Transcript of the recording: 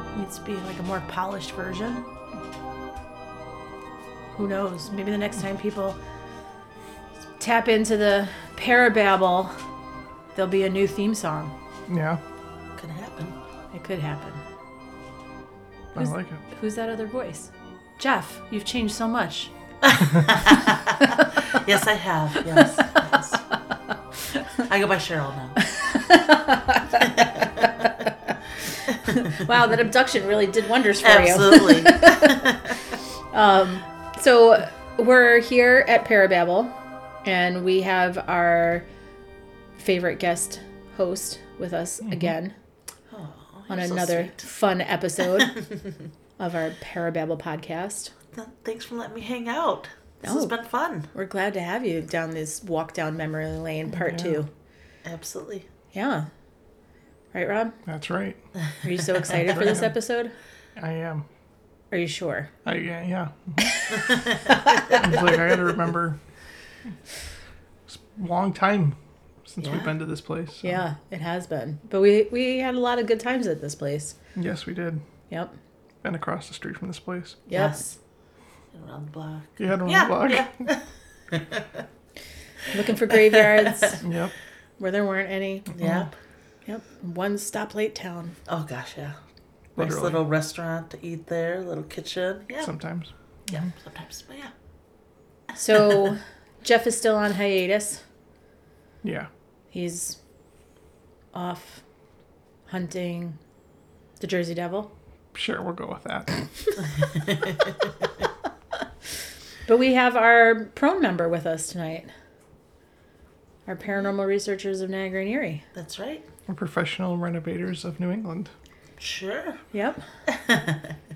Needs to be like a more polished version. Who knows? Maybe the next time people tap into the parababble, there'll be a new theme song. Yeah, Could happen. It could happen. I Who's- like it. Who's that other voice? Jeff, you've changed so much. Yes, I have. Yes. yes. I go by Cheryl now. Wow, that abduction really did wonders for you. Absolutely. Oh, Um, So we're here at Parababble, and we have our favorite guest host with us again on you're so another fun episode of our Parababble podcast. Th- Thanks for letting me hang out. This has No. been fun. We're glad to have you down this walk down memory lane, part two. Absolutely. Yeah. Right, Rob? That's right. Are you so excited for this episode? I am. Are you sure? I yeah. yeah. it's like I gotta remember. It's a long time since Yeah. we've been to this place. so- Yeah, it has been. But we we had a lot of good times at this place. Yes, we did. Yep. Been across the street from this place. Yep. Yes. And around the block. You had on Yeah, the block. yeah. Looking for graveyards Yep. where there weren't any. Yeah. Yep. One stoplight town. Oh gosh, yeah. Literally. Nice little restaurant to eat there, little kitchen. Yeah. Sometimes. yeah. Sometimes, but yeah. So Jeff is still on hiatus. Yeah. He's off hunting the Jersey Devil. Sure, we'll go with that. But we have our prone member with us tonight. Our paranormal researchers of Niagara and Erie. That's right. We're professional renovators of New England. Sure. Yep.